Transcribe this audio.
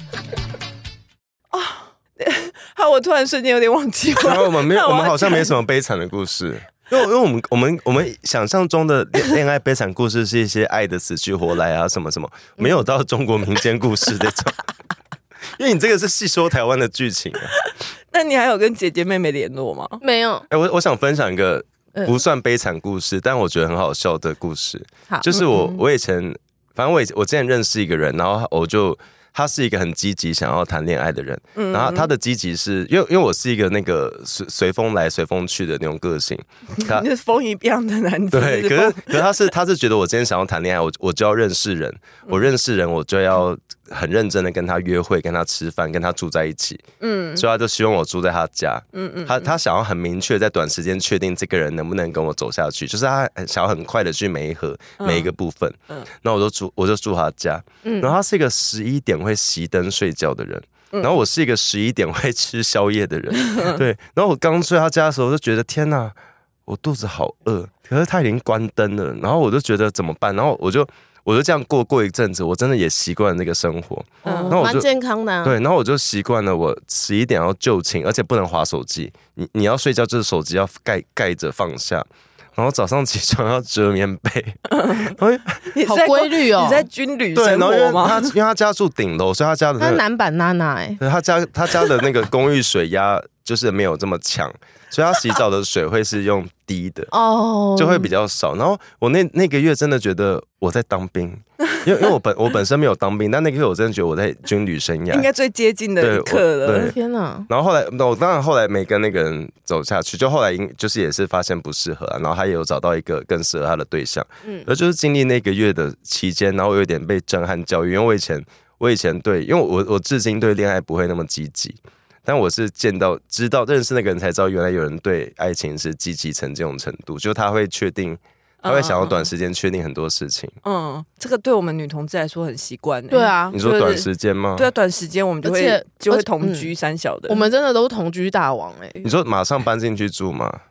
哦 好，我突然瞬间有点忘记我。 然后我们没有，那我要们好像讲没什么悲惨的故事。因为，因为我们我们我们想象中的恋恋爱悲惨故事是一些爱的死去活来啊，什么什么，没有到中国民间故事这种。 因为你这个是细说台湾的剧情啊。那你还有跟姐姐妹妹联络吗？没有，哎、我我想分享一个嗯不算悲惨故事，但我觉得很好笑的故事好，就是我我以前，反正我以我之前认识一个人，然后我就他是一个很积极想要谈恋爱的人，嗯然后他的积极是因为因为我是一个那个随随风来随风去的那种个性，他你是风一样的男子，对，你可风是可是他是他是觉得我今天想要谈恋爱，我我就要认识人，嗯我认识人我就要很认真的跟他约会，跟他吃饭，跟他住在一起，嗯所以他就希望我住在他家，嗯嗯，他他想要很明确在短时间确定这个人能不能跟我走下去，就是他很想要很快的去每一盒每一个部分，嗯那我就住我就住他家，嗯然后他是一个十一点会熄灯睡觉的人。嗯然后我是一个十一点会吃宵 夜的人，对。然后我刚睡他家的时候，我就觉得天哪，我肚子好饿，可是他已经关灯了，然后我就觉得怎么办？然后我就我就这样过过一阵子，我真的也习惯了那个生活，哦嗯那我蛮就健康的、啊。对。然后我就习惯了，我十一点要就寝，而且不能划手机，你你要睡觉就是手机要盖盖着放下，然后早上起床要折棉被，你是好在规律 哦你在军旅对。生然后因为活他吗？因为他家住顶楼，所以 他家的他那是个男版娜娜哎、对他家他家的那个公寓水压就是没有这么强，所以他洗澡的水会是用低的。哦，就会比较少。然后我那那个月真的觉得我在当兵，因为因为我本我本身没有当兵，但那个月我真的觉得我在军旅生应涯。该最接近的对一我刻了哎对。天哪，然后后来，那我当然后来没跟那个人走下去，就后来因就是也是发现不适合、啊，然后他也有找到一个更适合他的对象。嗯嗯，而就是经历那个月的期间，然后我有点被震撼教育，因为我以前我以前对，因为我我至今对恋爱不会那么积极，但我是见到知道认识那个人才知道，原来有人对爱情是积极成这种程度，就他会确定，他会哦想要短时间确定很多事情。嗯，这个对我们女同志来说很习惯欸。对啊你，说就是短时间吗？对啊，短时间我们就而且会就而会且嗯同居三小的。我们真的都是同居大王哎、你说马上搬进去住吗？